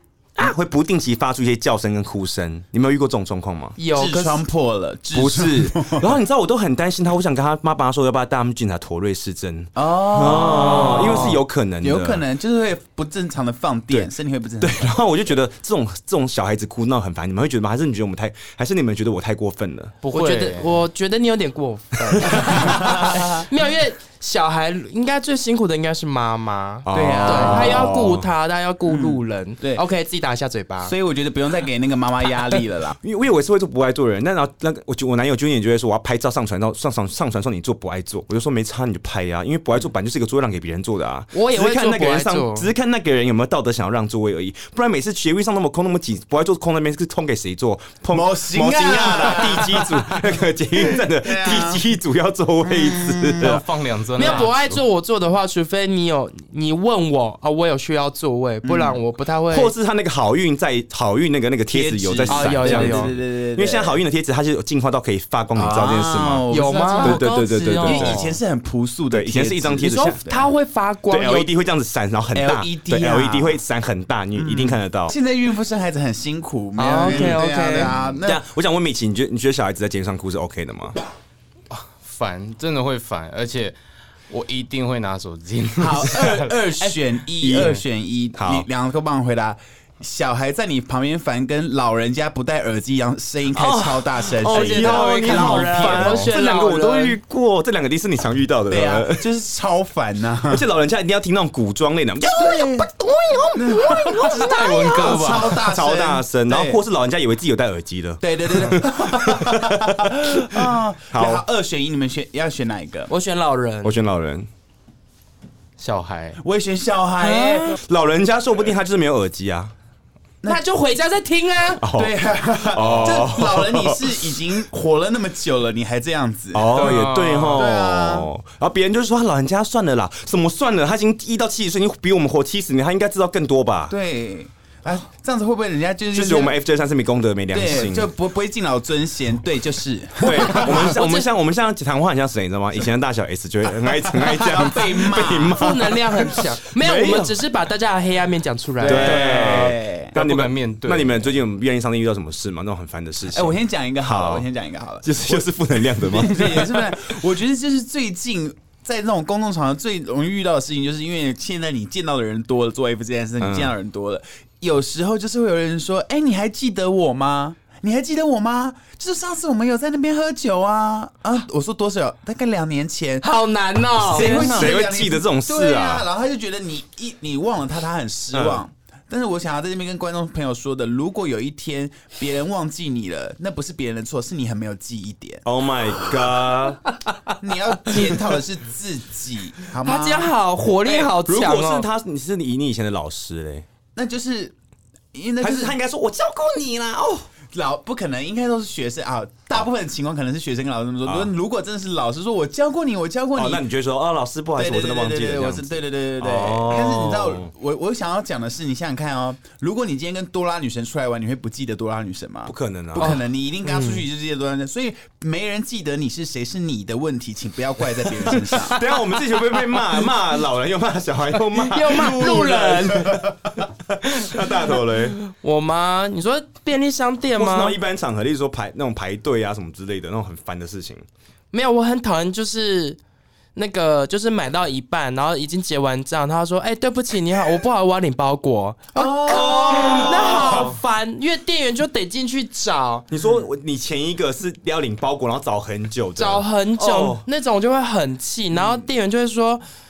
啊，会不定期发出一些叫声跟哭声。你们有遇过这种状况吗？有痔可是疮破了，痔不疮 是，然后你知道我都很担心他，我想跟他妈爸说要不要带他们警察妥瑞市政哦，哦，因为是有可能的，有可。能就是会不正常的放电，身体会不正常对。，然后我就觉得这种这种小孩子哭闹很烦，你们会觉得吗？还是你觉得我们太，还是你们觉得我太过分了？不会、我觉得，我觉得你有点过分。 没有，因为小孩应该最辛苦的应该是妈妈，哦。对啊对，她又要顾他，她又要顾路人。对，OK，自己打一下嘴巴。所以我觉得不用再给那个妈妈压力了啦因为我以为是会做不爱做的人，那然后那个我就我男友就也就会说我要拍照上传到上上上传说你做不爱做，我就说没差你就拍呀、因为不爱做本来就是一个座位让给别人做的啊。嗯我也只是会看做那个人不爱上，做只是看那个人有没有道德想要让座位而已，不然每次学位上那么空那么挤，不爱做空那边是空给谁坐？碰某型啊某型亚的 地基组那个捷运站的啊地基组要坐位要置。放两尊蜡没有烛。啊不爱做我做的话，除非你有你问我啊，我有需要座位，不然我不太会。或是他那个好运在好运那个那个贴纸有在啊闪，有这样子有有对对对对，因为现在好运的贴纸它是有进化到可以发光，你知道这件事吗？哦啊有吗我不知道对对对对对这对个因哦为以前是很朴素的对以贴纸，前是一张贴你纸说它会发光，对 E 有 LED 会这样子闪，然后很大 LED 对啊嗯 LED 会闪很大，你一定看得到。现在孕妇生孩子很辛苦，没有啊对啊 OK，OK 对啊，对那啊，我想问米奇，你觉得你觉得小孩子在街上哭是 OK 的吗？烦，真的会烦，而且我一定会拿手机。好 二二选一，哎一二选一，好你两个帮我回答。小孩在你旁边烦，跟老人家不戴耳机一样，声音开超大声。哎哦声音哟大你好烦哦这两个我都遇过，这两个一定是你常遇到的。对啊，就是超烦呐、 而且老人家一定要听那种古装类 的，这是泰 文歌吧？超大声超大声，然后对或是老人家以为自己有戴耳机的。对对对对，啊，好好，二选一，你们选要选哪一个？我选老人我，选老人，小孩，我也选小孩、欸，老人家说不定他就是没有耳机啊。那就回家再听啊。哦对啊， 这老人你是已经活了那么久了，你还这样子，哦，对啊也对吼对啊。然后别人就说啊老人家算了啦，什么算了，他已经一到七十岁，你比我们活七十年，他应该知道更多吧？对。哎，这样子会不会人家就是就是我们 FJ 三是没公德没良对心，就不不会敬老尊贤？对，就是。 对，我 们像我们像我们像谈话很像谁，你知道吗？以前的大小 S 就会很爱很爱这样子 被骂 被骂，负能量很强。没有，没有我们只是把大家的黑暗面讲出来。对对那你不们敢面对那你们最近有愿意上帝遇到什么事吗？那种很烦的事情？哎，我先讲一个好了，好我先讲一个好了。 就是就是负能量的 吗？对，也是不然。我觉得就是最近在那种公众场合最容易遇到的事情，就是因为现在你见到的人多了，做 F 这件事嗯你见到的人多了，有时候就是会有人说：“哎、你还记得我吗？”你还记得我吗？就是上次我们有在那边喝酒啊啊！我说多少？大概两年前。好难哦、谁会天哪谁 谁会记得这种事啊对啊？然后他就觉得你一你忘了他，他很失望。嗯但是我想要在这边跟观众朋友说的，如果有一天别人忘记你了，那不是别人的错，是你很没有记忆点。 Oh my god！你要检讨的是自 己，好吗？他这样好火哎力好如强果哦、是他，你是你以你以前的老师嘞，那就是，因为那还就是是他应该说我照顾你啦？哦，老不可能，应该都是学生啊。大部分情况可能是学生跟老师这么说。啊如果如果真的是老师说，我教过你，我教过哦，你，那你就会说哦，老师不好意对思，对我对真的对忘对记了对，这我样是子。对对对对对。哦但是你知道，我我想要讲的是，你想想看哦，如果你今天跟多拉女神出来玩，你会不记得多拉女神吗？不可能啊不可能，你一定跟她出去就记得多拉女神，所以没人记得你是谁是你的问题，请不要怪在别人 身上。 等一下我们自己会不会被骂，骂老人又骂小孩又 骂又骂路人， 那大头嘞？我吗？你说便利商店或是那吗种一？般场合，例如说排那种排队啊什么之类的那种很烦的事情，没有，我很讨厌就是那个，就是买到一半，然后已经结完账，他说：“哎、对不起，你好，我不好，我要领包裹。哦”那好烦，因为店员就得进去找。你说我你前一个是要领包裹，然后找很久的，找很久、哦那种就会很气，然后店员就会说。